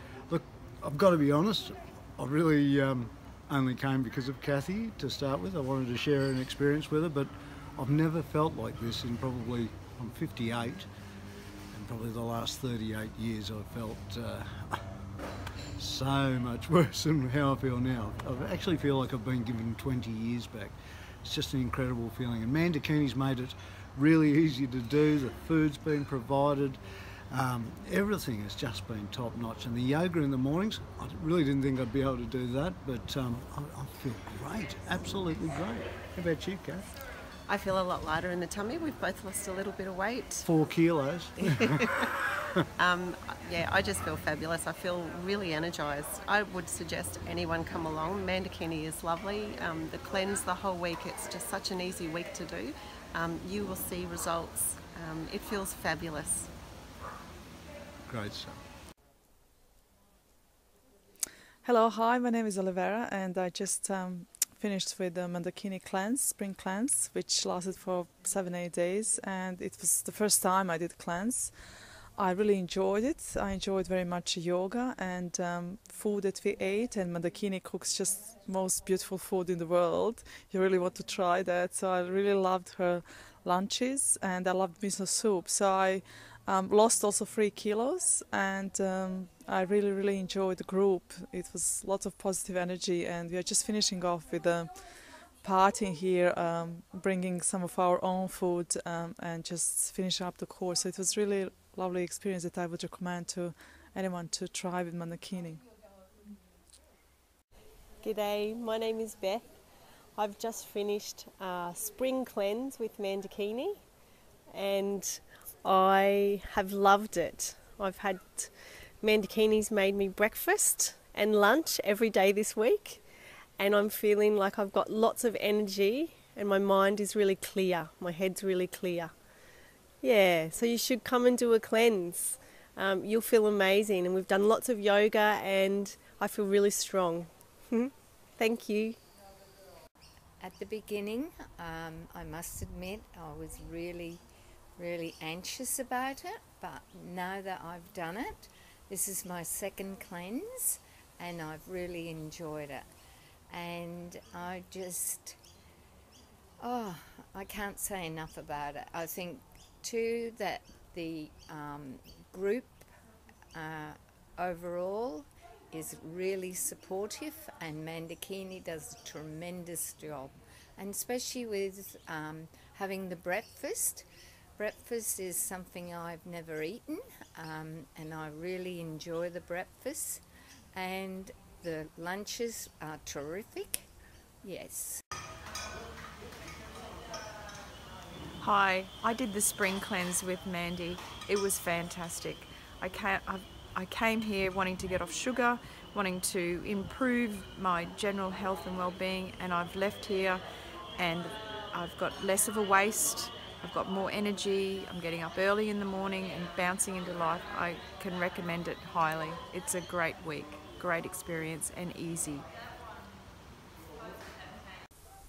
Look, I've got to be honest, I really um, only came because of Kathy to start with. I wanted to share an experience with her, but I've never felt like this in probably, I'm 58, and probably the last 38 years I've felt uh, so much worse than how I feel now. I actually feel like I've been given 20 years back. It's just an incredible feeling. And Mandakini's made it really easy to do. The food's been provided. Um, everything has just been top notch. And the yoga in the mornings, I really didn't think I'd be able to do that, but um, I, I, feel great, absolutely great. How about you, Kath? I feel a lot lighter in the tummy. We've both lost a little bit of weight. Four kilos. um, yeah, I just feel fabulous. I feel really energised. I would suggest anyone come along. Mandakini is lovely. Um, the cleanse the whole week, it's just such an easy week to do. Um, you will see results. Um, it feels fabulous. Great stuff. Hello, hi, my name is Olivera and I just um, finished with the Mandakini cleanse, spring cleanse, which lasted for seven, eight days and it was the first time I did cleanse. I really enjoyed it. I enjoyed very much yoga and um, food that we ate. And Mandakini cooks just most beautiful food in the world. You really want to try that. So I really loved her lunches and I loved miso soup. So I um, lost also three kilos and um, I really really enjoyed the group. It was lots of positive energy and we are just finishing off with a party here, um, bringing some of our own food um, and just finish up the course. So it was really lovely experience that I would recommend to anyone to try with Mandakini. G'day, my name is Beth. I've just finished a spring cleanse with Mandakini and I have loved it. I've had Mandakini's made me breakfast and lunch every day this week and I'm feeling like I've got lots of energy and my mind is really clear. My head's really clear. Yeah, so you should come and do a cleanse. Um, you'll feel amazing. And we've done lots of yoga, and I feel really strong. Thank you. At the beginning, um, I must admit, I was really, really anxious about it. But now that I've done it, this is my second cleanse, and I've really enjoyed it. And I just, oh, I can't say enough about it. I think too that the um, group uh, overall is really supportive and Mandakini does a tremendous job. And especially with um, having the breakfast. Breakfast is something I've never eaten um, and I really enjoy the breakfast. And the lunches are terrific yes Hi, I did the spring cleanse with Mandy. It was fantastic. I came, I, I came here wanting to get off sugar, wanting to improve my general health and well-being, and I've left here and I've got less of a waist. I've got more energy. I'm getting up early in the morning and bouncing into life. I can recommend it highly. It's a great week, great experience, and easy.